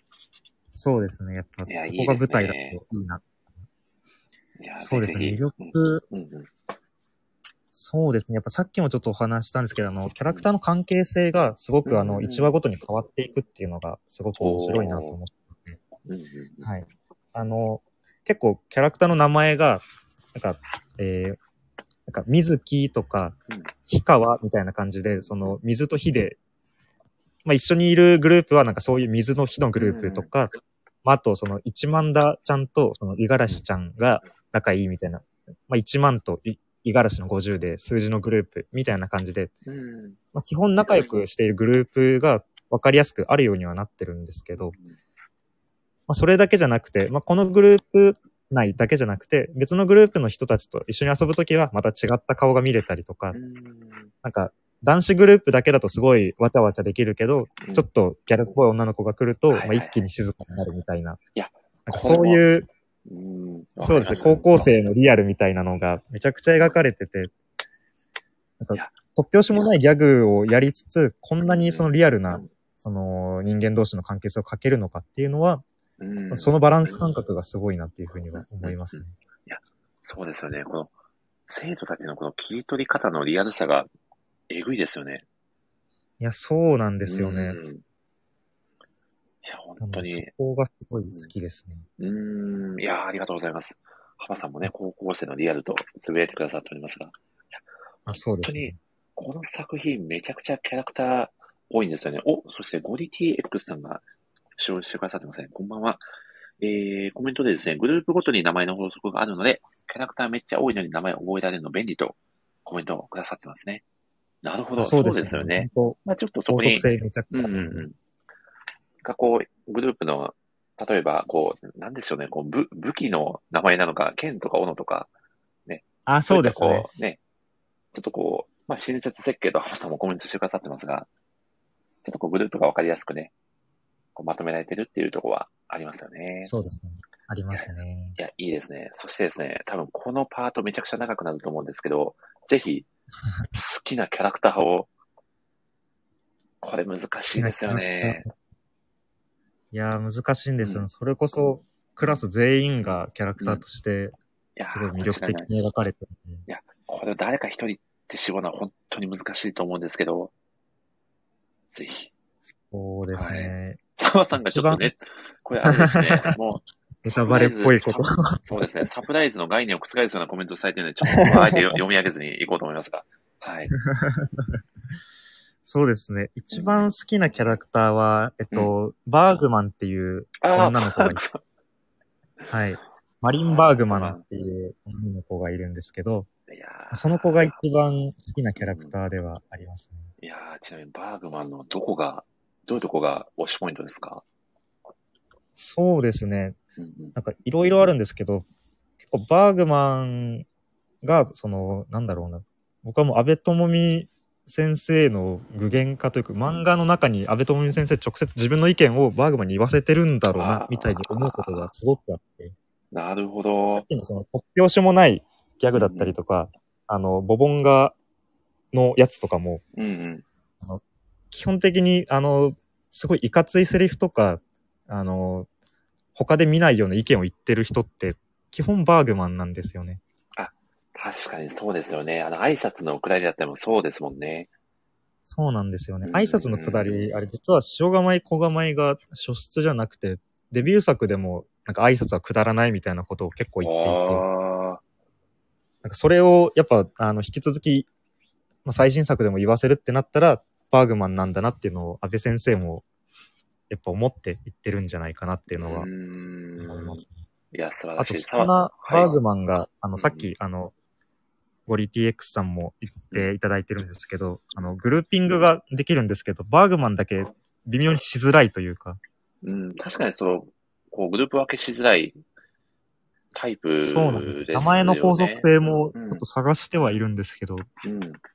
そうですね。やっぱいそやいいこが舞台だとでいいな。いやそうですぜひね。魅ぜひ力、うんうんうんそうですね。やっぱさっきもちょっとお話ししたんですけど、あの、キャラクターの関係性がすごうんくあの、1話ごとに変わっていくっていうのがすごく面白いなと思ってうんうんうんはい。あの、結構キャラクターの名前が、なんか、えー、なんか、水木とかうん、氷川みたいな感じで、その、水と火で、まあ、一緒にいるグループは、なんかそういう水の火のグループとか、まあ、あと、その、一万田ちゃんと、その、五十嵐ちゃんが仲いいみたいな、まあ、一万とい五十嵐の50で数字のグループみたいな感じで、うんまあ、基本仲良くしているグループが分かりやすくあるようにはなってるんですけど、まあ、それだけじゃなくて、まあ、このグループ内だけじゃなくて、別のグループの人たちと一緒に遊ぶときは、また違った顔が見れたりとかう、んなんか、男子グループだけだとすごいわちゃわちゃできるけど、うんちょっとギャルっぽい女の子が来ると、はいはいまあ、一気に静かになるみたいな。いやなんかこれはそういう、うんそうですわかりまね、高す校生のリアルみたいなのがめちゃくちゃ描かれてて、ないんやか、突拍子もないギャグをやりつつ、こんなにそのリアルなうん、その人間同士の関係性をかけるのかっていうのは、うんそのバランス感覚がすごいなっていうふうには思いますね。そうですよね。この生徒たちのこの切り取り方のリアルさがえぐいですよね。いや、そうなんですよねう。んいや、本なの当でそに。こがすごい好きですね。うん、いや、ありがとうございます。浜さんもね、高校生のリアルとつぶやいてくださっておりますが、あそうですね。この作品めちゃくちゃキャラクター多いんですよね。お、そしてゴリ TX さんが使用してくださってますね。こんばんは。えー、コメントでですね、グループごとに名前の法則があるので、キャラクターめっちゃ多いのに名前覚えられるの便利とコメントをくださってますね。なるほど、そそううでですねすよね。本まあちょっと当そこ法に則、性めちゃくうちゃ。んうんうん。がこう、グループの、例えば、こう、なんでしょうね、こう、武武器の名前なのか、剣とか斧とか、あ、そうですいったねこ。うね。ちょっとこう、まあ、新設設計と浜さんもコメントしてくださってますが、ちょっとこう、グループがわかりやすくね、こうまとめられてるっていうところはありますよね。そうですね。ありますね。いや、いいですね。そしてですね、多分このパートめちゃくちゃ長くなると思うんですけど、ぜひ、好きなキャラクターを、これ難しいですよね。いやー、難しいんですよ、うんそれこそ、クラス全員がキャラクターとして、いやー、すごい魅力間違い的ないに描かれてるんで、これを誰か一人って絞るのは本当に難しいと思うんですけど、ぜひ。そうですね。澤さんがちょっとね、これあれですね、もう、ネタバレっぽいことサプライズ。そうですね、サプライズの概念を覆すようなコメントをされてるので、ちょっと 僕はあえて読み上げずにいこうと思いますが。はい。 そうですね。一番好きなキャラクターは、えっと、バーグマンっていう、あ女の子がいてあ、はい。マリン・バーグマンっていう女の子がいるんですけど、いやーその子が一番好きなキャラクターではありますね。いやーちなみにバーグマンのどこが、どういうとこが推しポイントですかそうですね。うんうんなんかいろいろあるんですけど、結構バーグマンが、その、なんだろうな。僕はもう安倍智美先生の具現化というか、漫画の中に安倍智美先生直接自分の意見をバーグマンに言わせてるんだろうなあ、ーみたいに思うことがすごくあって、なるほさっど。きのその突拍子もないギャグだったりとか、あの、ボボンガのやつとかも、うんうん。基本的に、あの、すごいいかついセリフとか、あの、他で見ないような意見を言ってる人って、基本バーグマンなんですよね。確かにそうですよね。あの、挨拶のくだりだったりもそうですもんね。そうなんですよねう。ん挨拶のくだり、あれ実は塩構え小構えが初出じゃなくて、デビュー作でも、なんか挨拶はくだらないみたいなことを結構言っていて、あなんかそれをやっぱ、あの、引き続き、まあ、最新作でも言わせるってなったら、バーグマンなんだなっていうのを安倍先生も、やっぱ思って言ってるんじゃないかなっていうーのはう思いーんます。。いや、素晴あらしと、い。そんなバーグママンが、あうんの、さっき、あの、ゴリ TX さんも言っていただいてるんですけど、あの、グルーピングができるんですけど、バーグマンだけ微妙にしづらいというか、うん、確かにその、こう、グループ分けしづらいタイプですそうなんです。名前の法則性も、ちょっと探してはいるんですけど、うん。